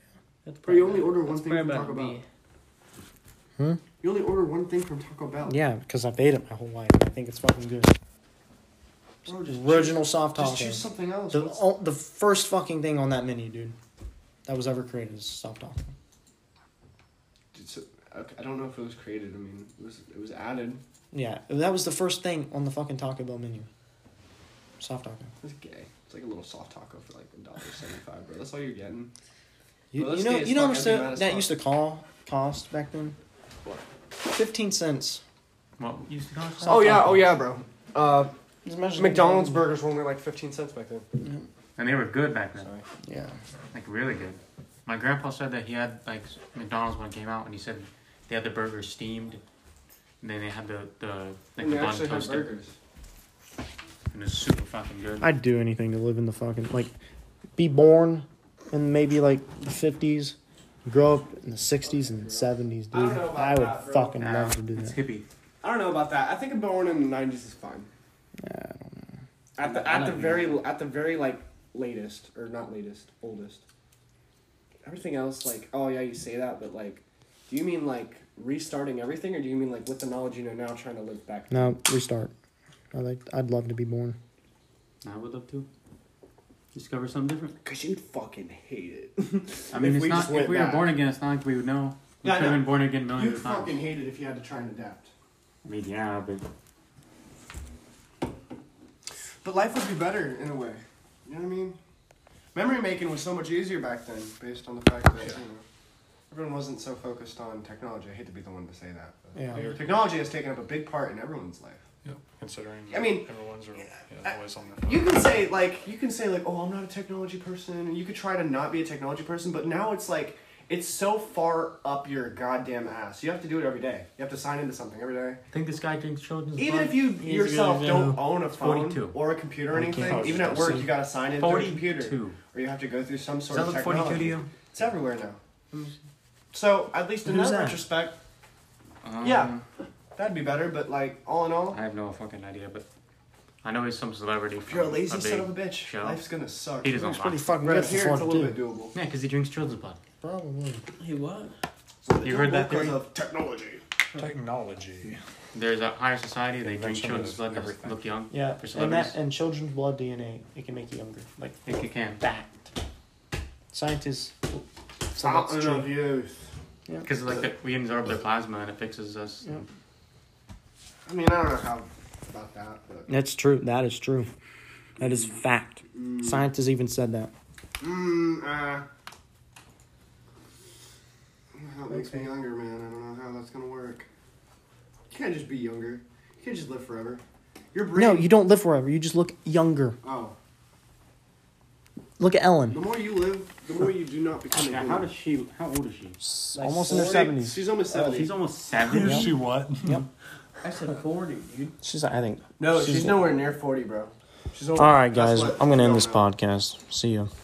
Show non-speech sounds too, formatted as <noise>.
That's Bro, you only order one that's thing from probably Taco about Bell. Hmm? You only order one thing from Taco Bell. Yeah, because I've ate it my whole life. I think it's fucking good. Bro, just Original soft taco. Just choose something else. The, What's- all, the first fucking thing on that menu, dude, that was ever created is soft taco. It's, I I don't know if it was created. I mean, it was it was added. Yeah, that was the first thing on the fucking Taco Bell menu. Soft taco. It's gay. It's like a little soft taco for like a dollar seventy five, bro. That's all you're getting. You, Bro, you that's know, gay as you know how fuck. much I'd be that, mad as that fuck. used to call cost back then? What? Fifteen cents. What used to cost? Oh yeah, oh yeah, bro. Uh, Just McDonald's, imagine burgers were only like fifteen cents back then. And they were good back then. Yeah. Like really good. My grandpa said that he had like McDonald's when it came out, and he said they had the burger steamed, and then they had the the like And they the bun actually had toasted, burgers. and it's super fucking good. I'd do anything to live in the fucking like, be born in maybe like the fifties, grow up in the sixties and seventies, dude. I don't know about I would that, bro. fucking Nah, love to do it's that. hippie. I don't know about that. I think born in the nineties is fine. At the I at the don't very at the very like latest or not latest oldest. Everything else like oh yeah you say that but like, do you mean like restarting everything or do you mean like with the knowledge you know now trying to live back? No, restart. I like. I'd love to be born. I would love to discover something different. Cause you'd fucking hate it. <laughs> I mean, If it's we not just if went we were back. born again, it's not like we would know. We Yeah, I could have know. been born again millions You'd of times. fucking hate it if you had to try and adapt. I mean, yeah, but But life would be better in a way. You know what I mean? Memory making was so much easier back then, based on the fact that you know, everyone wasn't so focused on technology. I hate to be the one to say that. But Yeah. Technology has taken up a big part in everyone's life. Yeah, considering I mean, everyone's are, yeah, always on their phone. You can say like you can say like oh I'm not a technology person and you could try to not be a technology person but now it's like it's so far up your goddamn ass. You have to do it every day. You have to sign into something every day. I think this guy drinks children's Even blood. if you He's yourself good, don't yeah. own a It's phone 42. or a computer or I can't- anything, even at work you gotta sign in through a 42. computer, or you have to go through some sort Does of that look 42 to technology. you? Hmm. It's everywhere now. So at least in Who's that, that? retrospect, Um, yeah, that'd be better. But like all in all, I have no fucking idea, but I know he's some celebrity. if you're a from lazy son big of a bitch, show. life's gonna suck. He doesn't It's lie. pretty fucking Right good here, for it's a fuck, little too. bit doable. Yeah, because he drinks children's blood. Probably. Hey, what? You heard that because theory? of technology. Technology. There's a higher society. They drink Invention children's of blood to everything. look young. Yeah, for and celebrities. that and children's blood DNA it can make you younger. Like Think you can. fact. Scientists. So that's Fountain true. of youth. Yeah. Because like the, we absorb their plasma and it fixes us. Yeah. I mean, I don't know how about that, but That's true. That is true. That is fact. Scientists even said that. mm, uh, that makes me younger, man. I don't know how that's gonna work. You can't just be younger. You can't just live forever. Your brain. No, you don't live forever. You just look younger. Oh, Look at the Ellen. more you live, the more you do not become. a Yeah, human. how does she? How old is she? Almost in her She- seventies. She's almost Oh, seventy. she's almost seventy. Yeah. She what? Yep. I said 40, dude. She's. I think. no, she's, nowhere near forty, bro. She's All right, that's guys. what I'm gonna we end all this know. podcast. See ya.